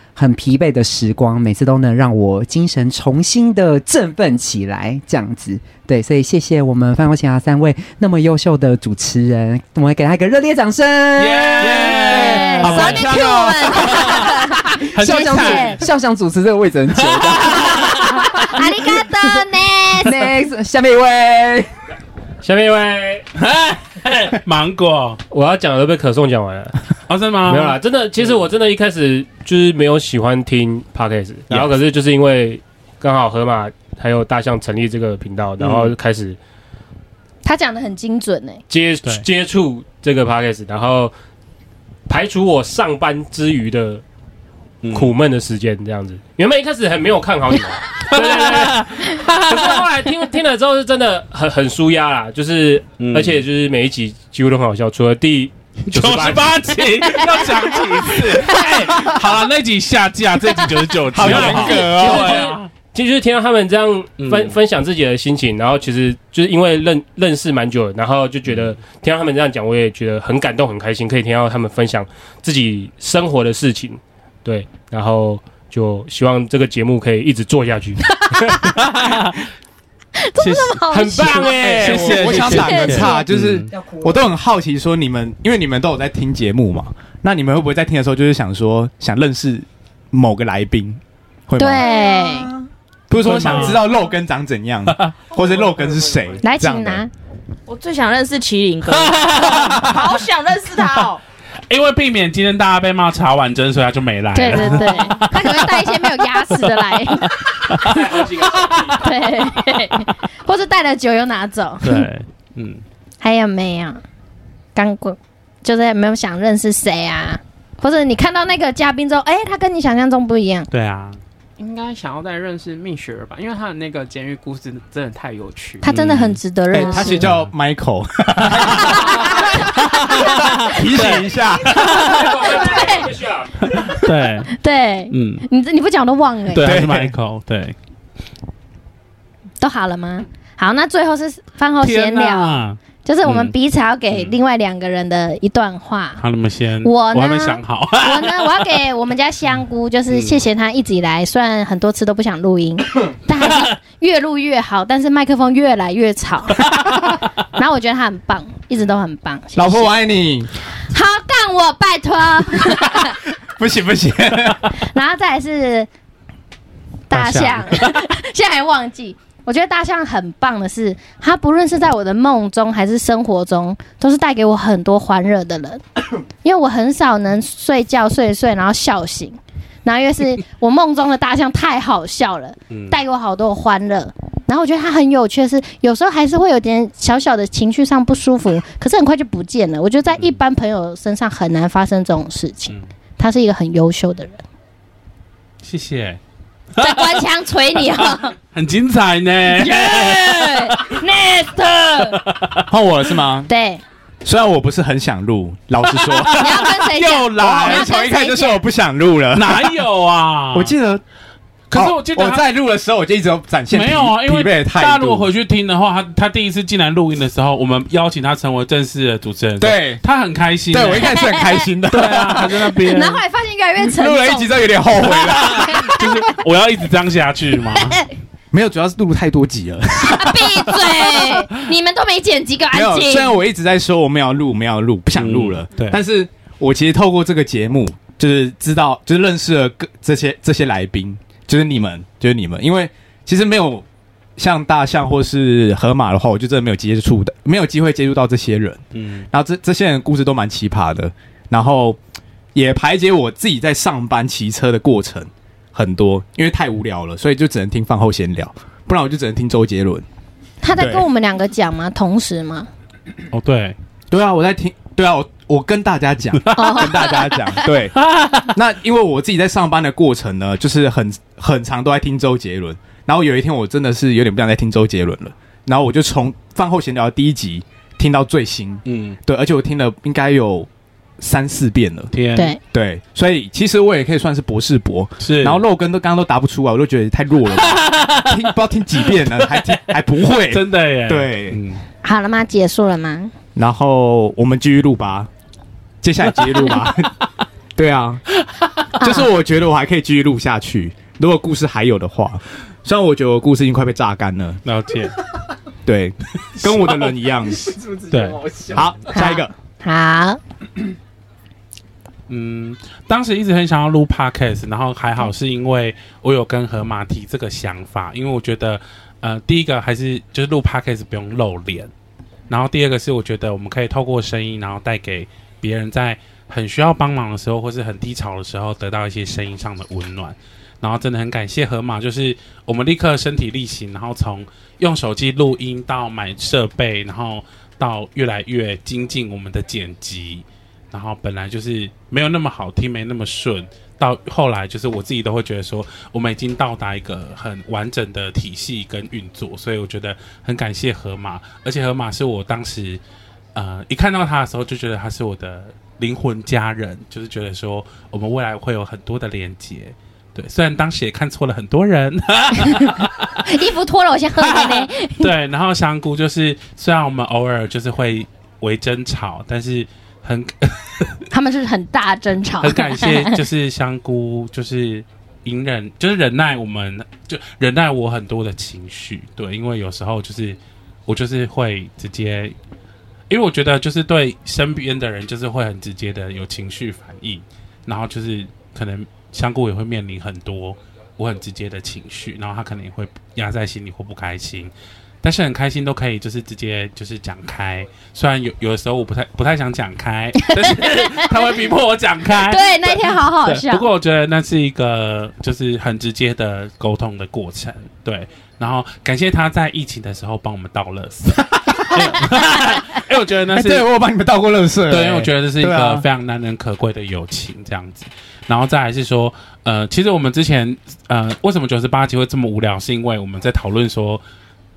很疲惫的时光，每次都能让我精神重新的振奋起来，这样子。对，所以谢谢我们饭后闲聊三位那么优秀的主持人，我们给他一个热烈掌声。耶！好少吧在那边 Q 我们， 很笑精想彩，主笑想主持这个位置很久 的。阿里嘎多呢？ Next，下面一位，下面一位， 芒果，我要讲的都被可颂讲完了，哦，是吗？没有啦，，真的，其实我真的一开始就是没有喜欢听 podcast，然后可是就是因为刚好河马还有大象成立这个频道，然后开始他讲的很精准欸哎，接对接触这个 podcast，然后排除我上班之余的苦闷的时间，这样子。原本一开始很没有看好你们，对对对对。可是后来听听了之后，是真的很很舒压啦，就是、嗯而且就是每一集几乎都很好笑，除了第九十集。八集 要讲几次？哎，好了，那集下架，这集九十九集，好不严格哎哦对啊其实就是听到他们这样分、嗯分享自己的心情，然后其实就是因为认认识蛮久了，然后就觉得听到他们这样讲，我也觉得很感动、很开心，可以听到他们分享自己生活的事情，对，然后就希望这个节目可以一直做下去，谢谢，好很棒哎、谢谢，我想谢谢打个岔，就是嗯我都很好奇，说你们，因为你们都有在听节目嘛，那你们会不会在听的时候就是想说想认识某个来宾，会吗？，对，啊不是说想知道肉根长怎样， 或者肉根是谁？ 来，这样请的拿。我最想认识麒 麟哥，好想认识他哦。因为避免今天大家被骂查完针，所以他就没来。对对对，他可能会带一些没有牙齿的 来，对，或者带了酒又拿走。对，嗯，还有没有？啊刚过就是有没有想认识谁啊？或者你看到那个嘉宾之后，哎、他跟你想象中不一样。对啊，应该想要再认识蜜雪儿吧，因为她的那个监狱故事真的太有趣。他真的很值得认哎，识。他嗯其实叫 Michael，提醒一下， 对，对，嗯，你这你不讲我都忘了、欸对，对他是 Michael，对，都好了吗？好，那最后是饭后闲天聊，哪，就是我们嗯彼此要给另外两个人的一段话。好，你们先，我呢还没想好， 我呢，我要给我们家香菇，嗯就是谢谢他一直以来，虽然很多次都不想录 音，但还是越录越好，但是麦克风越来越 吵。然后我觉得他很棒，一直都很棒。谢谢老婆我爱你，好干我，拜托。不行不行， 然后再来是大大象象， 现在还忘记。我觉得大象很棒的是，他不论是在我的梦中还是生活中，都是带给我很多欢乐的 人。因为我很少能睡觉睡一睡，然后笑醒。然后因为是我梦中的大象太好笑了，嗯带给我好多的欢乐。然后我觉得他很有趣的是，有时候还是会有点小小的情绪上不舒 服，可是很快就不见了。我觉得在一般朋友身上很难发生这种事情嗯。他是一个很优秀的人。谢谢，在 官腔捶你 哦。很精彩呢， Next，换我了是吗？对， 虽然我不是很想录，老 实说，你要跟谁又讲？你来，要从一跟开始谁就说我讲？不想录了。哪有啊？我记得，可是我记得哦他我在录的时候，我就一直有展现没有啊，疲因疲为惫的态大家度。如果回去听的话，他他第一次进来录音的时候，我们邀请他成为正式的主持人，，对他很开心，对，我一开始很开心的， 对啊，他在那 边，嗯然后后来发现越来越沉录了一集重。之后有点后悔了。就是 我要一直这样下去吗？没有，主要是录太多集了。 闭嘴！你们都没剪辑，给我没有安，虽然静。我一直在说我们要录，我们要录，不想录了。嗯对但是我其实透过这个节目，就是知道，就是认识了各这些这些来宾，就是你们，就是你们，因为其实没有像大象或是河马的话，我就真的没有接触的，没有机会接触到这些人。嗯，然后这这些人的故事都蛮奇葩的，然后也排解我自己在上班骑车的过程很多，因为太无聊了，所以就只能听饭后闲聊，不然我就只能听周杰伦。他在对跟我们两个讲吗？同时吗？哦对，对啊，我在听，对啊，我我跟大家讲，跟大家讲，对。那因为我自己在上班的过程呢，就是很很长都在听周杰伦，然后有一天我真的是有点不想再听周杰伦了，然后我就从饭后闲聊的第一集听到最新，嗯，对，而且我听了应该有三四遍了，天，对，对，所以其实我也可以算是博士博，是，然后肉根都刚刚都答不出来，我就觉得太弱了吧， 听不知道听几遍了，还听还不会，真的耶，对嗯，好了吗？结束了吗？然后我们继续录吧，接下来继续录 吧。对啊，就是我觉得我还可以继续录下去，如果故事还有的话。虽然我觉得我故事已经快被榨干了，了解， 对，跟我的人一样。对， 好，下一个，好，嗯，当时一直很想要录 podcast，然后还好是因为我有跟河马提这个想法，因为我觉得，呃，第一个还是就是录 podcast 不用露脸，然后第二个是我觉得我们可以透过声音，然后带给别人在很需要帮忙的时候，或是很低潮的时候，得到一些声音上的温暖。然后真的很感谢河马，就是我们立刻身体力行，然后从用手机录音到买设备，然后到越来越精进我们的剪辑，然后本来就是没有那么好听，没那么顺，到后来就是我自己都会觉得说，我们已经到达一个很完整的体系跟运作，所以我觉得很感谢河马，而且河马是我当时呃一看到他的时候就觉得他是我的灵魂家人，就是觉得说我们未来会有很多的连接。对，虽然当时也看错了很多人，衣服脱了，我先喝一杯呢。对，然后香菇就是虽然我们偶尔就是会为争吵，但是很 他们是很大争吵，很感 谢，就是香菇，就是隐忍， 就是忍耐我们，就忍耐我很多的情绪。对，因为有时候就是我就是会直接，因为我觉得就是对身边的人就是会很直接的有情绪反应，然后就是可能香菇也会面临很多我很直接的情绪，然后他可能也会压在心里或不开心。但是很开心，都可以就是直接就是讲开，虽然有有的时候我不太不太想讲开， 但是他会逼迫我讲开。对，那一天好好对，笑不。过我觉得那是一个就是很直接的沟通的过程，对。然后感谢他在疫情的时候帮我们倒垃 圾， 因为我觉得那哎是、对我有帮你们倒过垃圾，对，因为我觉得这是一对个啊非常难能可贵的友情，这样子。然后再来是说，呃，其实我们之前呃，为什么九十八集会这么无聊，是因为我们在讨论说